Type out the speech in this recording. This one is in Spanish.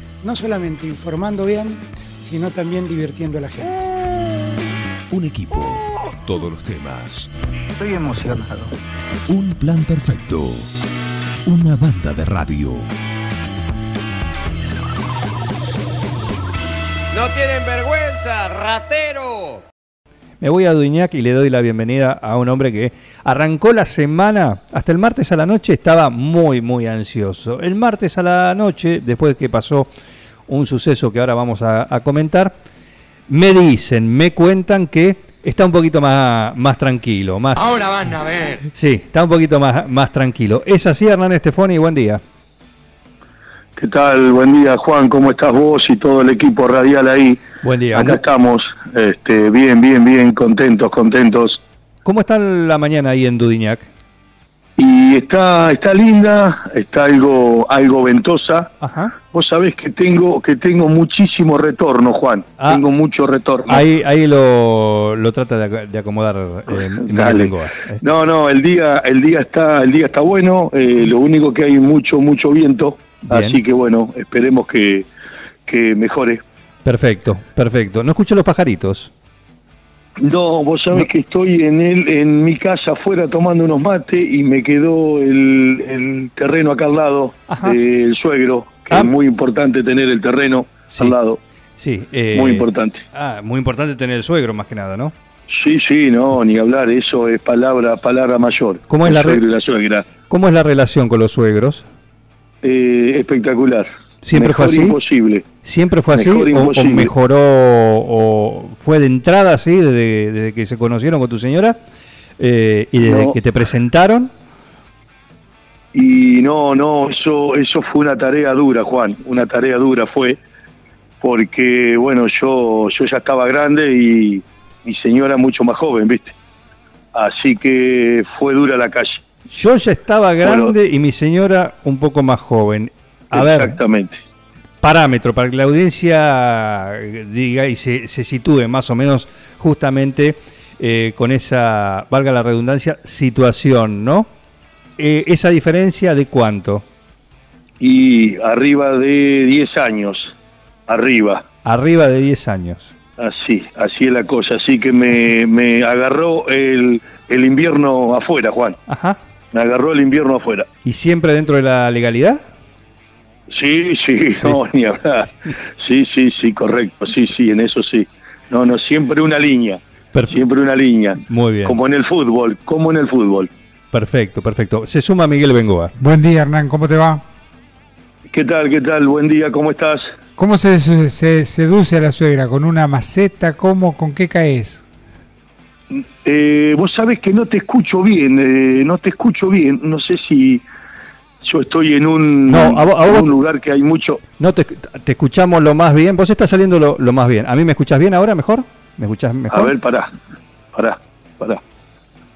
no solamente informando bien, sino también divirtiendo a la gente. Un equipo, todos los temas. Estoy emocionado. Un plan perfecto. Una banda de radio. No tienen vergüenza, ratero. Me voy a Duñac y le doy la bienvenida a un hombre que arrancó la semana, hasta el martes a la noche estaba muy, muy ansioso. El martes a la noche, después de que pasó un suceso que ahora vamos a, a comentar, me dicen, me cuentan que está un poquito más, más tranquilo. Más, Ahora van a ver. sí, está un poquito más, más tranquilo. ¿Es así, Hernán Estefoni? Buen día. ¿Qué tal? Buen día, Juan. ¿Cómo estás vos y todo el equipo radial ahí? Buen día. Acá estamos, este, bien, bien, bien, contentos, contentos. ¿Cómo está la mañana ahí en Dudignac? Y está, está linda, está algo, algo ventosa. Ajá. Vos sabés que tengo, que tengo muchísimo retorno, Juan. Ah. tengo mucho retorno. Ahí, ahí lo, lo trata de, de acomodar eh, Dale. Bengoa. Eh, No, no, el día, el día está, el día está bueno. eh, lo único que hay mucho, mucho viento. Bien. Así que bueno, esperemos que, que mejore. Perfecto, perfecto. No escucho los pajaritos. No, vos sabés que estoy en el, en mi casa afuera tomando unos mates y me quedó el, el terreno acá al lado del suegro, que Ah. es muy importante tener el terreno Sí. al lado, Sí. eh, muy importante. Ah, muy importante tener el suegro más que nada, ¿no? Sí, sí, no, ni hablar, eso es palabra, palabra mayor. ¿Cómo es la la suegra? ¿Cómo es la relación con los suegros? Eh, espectacular. ¿Siempre Mejor fue así? imposible. ¿Siempre fue así Mejor o- mejoró o fue de entrada así desde, desde que se conocieron con tu señora eh, y desde No. que te presentaron? Y no, no, eso, eso fue una tarea dura, Juan, una tarea dura fue, porque bueno, yo, yo ya estaba grande y mi señora mucho más joven, ¿viste? Así que fue dura la calle. Yo ya estaba grande y mi señora un poco más joven. A ver, Exactamente. parámetro para que la audiencia eh, diga y se, se sitúe más o menos justamente eh, con esa, valga la redundancia, situación, ¿no? Eh, ¿Esa diferencia de cuánto? Y arriba de 10 años, arriba. Arriba de 10 años. Así, así es la cosa. Así que me, me agarró el, el invierno afuera, Juan. Ajá. Me agarró el invierno afuera. ¿Y siempre dentro de la legalidad? Sí, sí, no, ni hablar. Sí, sí, sí, correcto. Sí, sí, en eso sí. No, no, siempre una línea. Siempre una línea. Muy bien. Como en el fútbol, como en el fútbol. Perfecto, perfecto. Se suma Miguel Bengoa. Buen día, Hernán, ¿cómo te va? ¿Qué tal, qué tal? Buen día, ¿cómo estás? ¿Cómo se, se seduce a la suegra? ¿Con una maceta? ¿Cómo? ¿Con qué caes? Eh, vos sabés que no te escucho bien, eh, no te escucho bien. No sé si yo estoy en un, No, a vos- a en vos- un lugar que hay mucho... No te, te escuchamos lo más bien. Vos estás saliendo lo, lo más bien. ¿A mí me escuchás bien ahora mejor? ¿Me escuchás mejor? A ver, pará, pará, pará.